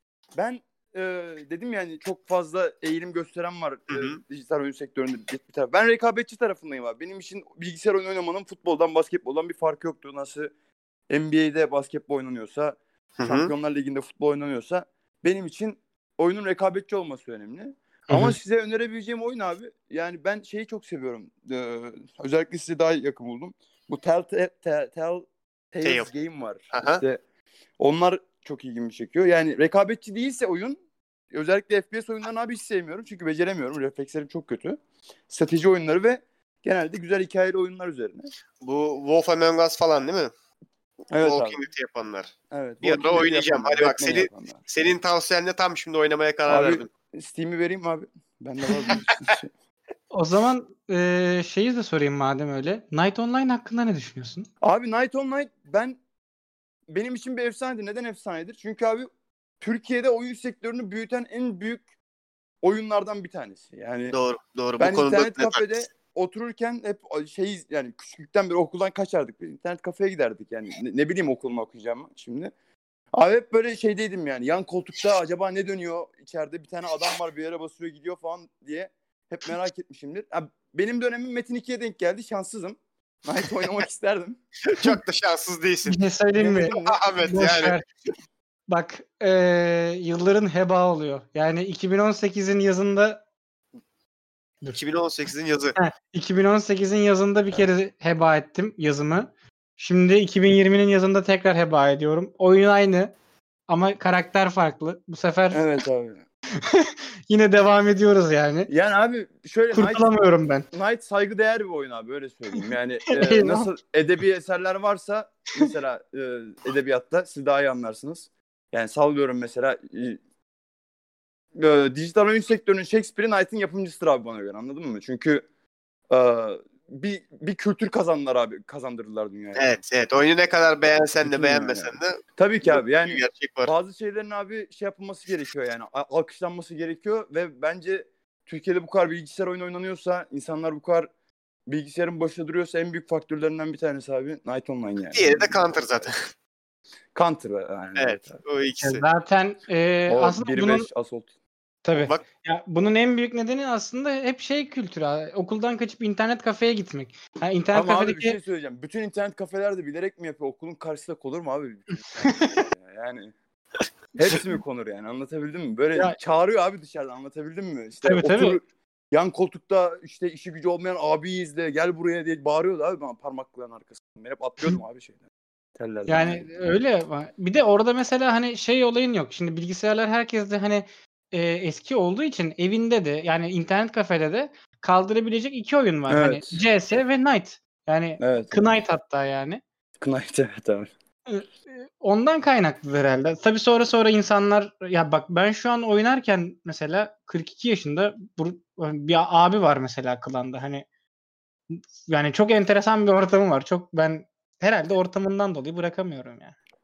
ben e, dedim yani çok fazla eğilim gösteren var e, Hı hı. dijital oyun sektöründe bir, bir taraf. Ben rekabetçi tarafındayım abi. Benim için bilgisayar oyunu oynamanın futboldan basketboldan bir farkı yoktu. Nasıl NBA'de basketbol oynanıyorsa, Hı hı. Şampiyonlar Ligi'nde futbol oynanıyorsa benim için oyunun rekabetçi olması önemli. Ama Hı hı. size önerebileceğim oyun abi. Yani ben şeyi çok seviyorum. Ee, özellikle size daha yakın buldum. Bu Tell Tell Tell Tales Game var. Aha. İşte onlar çok ilgimi çekiyor. Yani rekabetçi değilse oyun özellikle FPS oyunlarını abi hiç sevmiyorum. Çünkü beceremiyorum. Reflekslerim çok kötü. Strateji oyunları ve genelde güzel hikayeli oyunlar üzerine. Bu Wolf Among Us falan değil mi? Evet abi. Walking Dead yapanlar. Evet. Bir ara Walking Dead'i oynayacağım. yapanlar, Hadi bak Batman'i seni- yapanlar. Senin tavsiyenle tam şimdi oynamaya karar Abi- verdim. Steam'i vereyim mi abi. Ben de var. bir şey. O zaman eee şeyi de sorayım madem öyle. Night Online hakkında ne düşünüyorsun? Abi Night on Night ben benim için bir efsanedir. Neden efsanedir? Çünkü abi Türkiye'de oyun sektörünü büyüten en büyük oyunlardan bir tanesi. Yani Doğru, doğru. ben Bu konuda internet ne kafede tartışsın? otururken hep şey yani küçüklükten beri okuldan kaçardık. Biz internet kafeye giderdik yani. Ne, ne bileyim okulunu okuyacağım şimdi. Abi hep böyle şeydeydim yani. Yan koltukta acaba ne dönüyor? İçeride bir tane adam var bir yere basıyor gidiyor falan diye. Hep merak etmişimdir. Ha, benim dönemim Metin 2'ye denk geldi. Şanssızım. Night oynamak isterdim. Çok da şanssız değilsin. Bir şey söyleyeyim mi? Bilemedim de. Ahmet Boş yani. ver. Bak eee, yılların heba oluyor. Yani 2018'in yazında 2018'in yazı. 2018'in yazında bir kere heba ettim yazımı. Şimdi 2020'nin yazında tekrar heba ediyorum. Oyun aynı ama karakter farklı. Bu sefer Evet abi. yine devam ediyoruz yani. Yani abi şöyle Knight, Kurtulamıyorum ben. Knight saygıdeğer bir oyun abi öyle söyleyeyim. Yani e, Eyvah. nasıl edebi eserler varsa mesela e, edebiyatta siz daha iyi anlarsınız. Yani sallıyorum mesela e, e, dijital oyun sektörünün Shakespeare'in Knight'ın yapımcısıdır abi bana göre anladın mı? Çünkü e, bir bir kültür kazandılar abi kazandırdılar dünyaya. Evet evet. Oyunu ne kadar beğensen de Bütün beğenmesen de Tabii ki abi yani bir gerçek var. bazı şeylerin abi şey yapılması gerekiyor yani a- alkışlanması gerekiyor ve bence Türkiye'de bu kadar bilgisayar oyunu oynanıyorsa insanlar bu kadar bilgisayarın başında duruyorsa en büyük faktörlerinden bir tanesi abi Night Online yani. Diğeri de Counter zaten. Counter yani. Evet. O Ya ikisi. Zaten e, O aslında 1-5 bunun Assault. Tabii. Bak- Ya bunun en büyük nedeni aslında hep şey kültürü. abi. Okuldan kaçıp internet kafeye gitmek. Ha internet Ama abi bir kafedeki şey söyleyeceğim. Bütün internet kafeler de bilerek mi yapıyor? Okulun karşısında konur mu abi? yani hepsi mi konur yani? Anlatabildim mi? Böyle Ya- çağırıyor abi dışarıdan. Anlatabildim mi? İşte Tabii, otur tabii. yan koltukta işte işi gücü olmayan abiyi izle gel buraya diye bağırıyordu abi bana parmakların arkasından. Ben hep atlıyordum abi şeyden. Tellerden. yani öyle. Bir de orada mesela hani şey olayın yok. Şimdi bilgisayarlar herkeste hani e, eski olduğu için evinde de yani internet kafede de kaldırabilecek iki oyun var. Hani Evet. CS ve Knight. Yani Evet. Knight hatta yani. Knight evet abi. Ondan kaynaklı herhalde. Tabii sonra sonra insanlar ya bak ben şu an oynarken mesela 42 yaşında bur- bir abi var mesela klanda hani yani çok enteresan bir ortamı var. Çok ben herhalde ortamından dolayı bırakamıyorum yani.